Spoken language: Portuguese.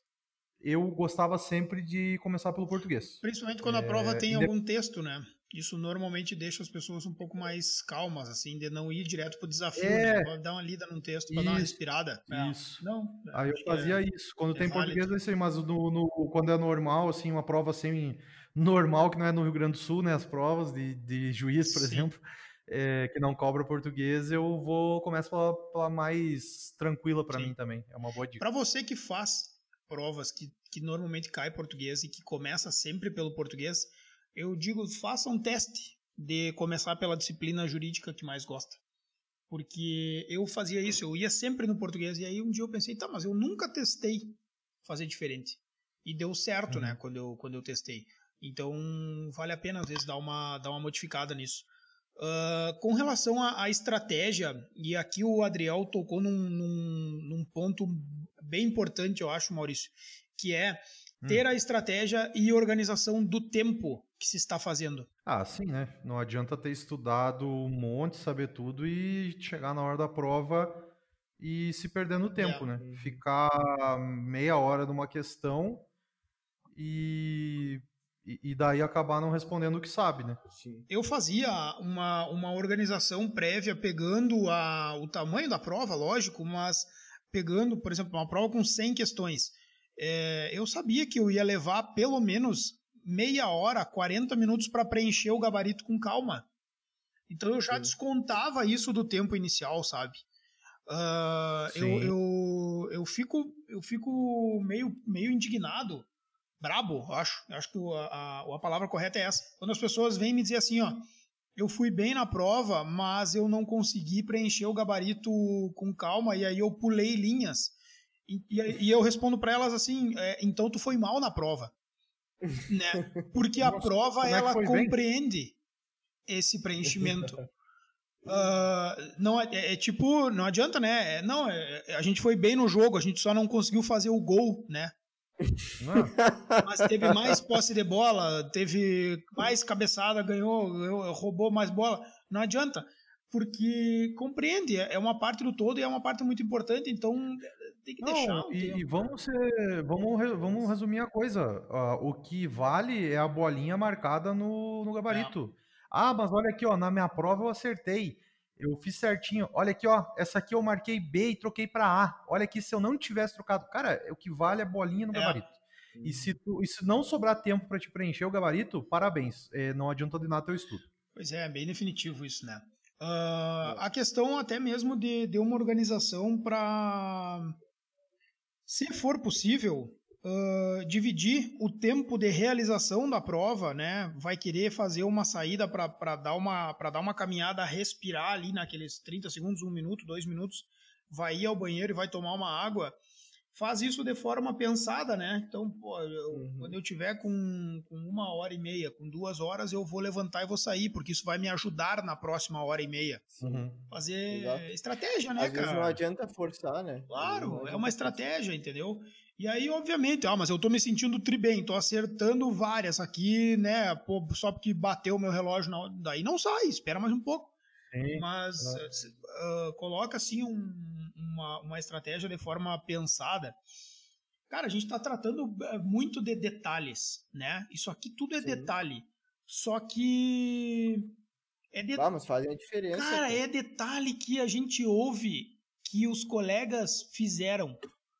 eu gostava sempre de começar pelo português. Principalmente quando a É, prova tem algum texto, né? Isso normalmente deixa as pessoas um pouco mais calmas, assim, de não ir direto pro desafio, É. né? Pode dar uma lida num texto para dar uma Isso, respirada. É. Isso. Não. Aí eu fazia é- isso. Quando é tem válido. português, isso aí, mas no, no- quando é normal, assim, uma prova assim, normal, que não é no Rio Grande do Sul, né? As provas de, de juiz, por Sim. exemplo, é, que não cobra português, eu vou começo pela, pela mais tranquila para mim também. É uma boa dica. Para você que faz provas que, que normalmente cai português e que começa sempre pelo português, eu digo, faça um teste de começar pela disciplina jurídica que mais gosta. Porque eu fazia isso, eu ia sempre no português e aí um dia eu pensei, tá, mas eu nunca testei fazer diferente. E deu certo, Uhum. né, quando eu, quando eu testei. Então, vale a pena às vezes dar uma, dar uma modificada nisso. Ah, com relação à, estratégia, e aqui o Adriel tocou num, num, num ponto bem importante, eu acho, Maurício, que é ter a estratégia e organização do tempo que se está fazendo. Ah, sim, né? Não adianta ter estudado um monte, saber tudo e chegar na hora da prova e se perder no tempo, É. né? Ficar meia hora numa questão e, e e daí acabar não respondendo o que sabe, né? Sim. Eu fazia uma, uma organização prévia pegando a, o tamanho da prova, lógico, mas pegando, por exemplo, uma prova com 100 questões. É, eu sabia que eu ia levar pelo menos meia hora, 40 minutos para preencher o gabarito com calma. Então eu já Sim. descontava isso do tempo inicial, sabe? Ah, eu, eu, eu, fico, eu fico meio, meio indignado, brabo, eu acho. Eu acho que a, a, a palavra correta é essa. Quando as pessoas vêm me dizer assim, ó, eu fui bem na prova, mas eu não consegui preencher o gabarito com calma e aí eu pulei linhas. E, e, e eu respondo para elas assim: é, então tu foi mal na prova. né? Porque a Nossa, prova é ela compreende bem? esse preenchimento. Uh, não é, é, tipo, não adianta, né? É, não, é, a gente foi bem no jogo, a gente só não conseguiu fazer o gol, né? Mas teve mais posse de bola, teve mais cabeçada, ganhou, ganhou, roubou mais bola. Não adianta, porque compreende, é uma parte do todo e é uma parte muito importante, então tem que Não, deixar. E, e vamos, ser, vamos, vamos resumir a coisa. Uh, o que vale é a bolinha marcada no, no gabarito. É. Ah, mas olha aqui, ó, na minha prova eu acertei. Eu fiz certinho. Olha aqui, ó. Essa aqui eu marquei B e troquei para A. Olha aqui, se eu não tivesse trocado. Cara, o que vale é a bolinha no é. gabarito. E se, tu, e se não sobrar tempo para te preencher o gabarito, parabéns. É, não adiantou de nada teu estudo. Pois é, bem definitivo isso, né? Uh, a questão até mesmo de, de uma organização para, se for possível, uh, dividir o tempo de realização da prova, né? Vai querer fazer uma saída para dar, uma, dar uma caminhada, respirar ali naqueles 30 segundos, um minuto, dois minutos, vai ir ao banheiro e vai tomar uma água faz isso de forma pensada, né? Então, pô, eu, uhum. quando eu tiver com, com, uma hora e meia, com duas horas, eu vou levantar e vou sair, porque isso vai me ajudar na próxima hora e meia. Uhum. Fazer Exato. estratégia, né, Às cara? Vezes não adianta forçar, né? Claro, é uma estratégia, entendeu? E aí, obviamente, ah, mas eu tô me sentindo tri bem, tô acertando várias aqui, né? Pô, só porque bateu o meu relógio, não, daí não sai, espera mais um pouco. Sim, mas uh, coloca assim um, uma, uma estratégia de forma pensada. Cara, a gente está tratando eh, muito de detalhes, né? Isso aqui tudo é Sim. detalhe. Só que. É de... Vamos, fazem a diferença. Cara, é detalhe que a gente ouve que os colegas fizeram,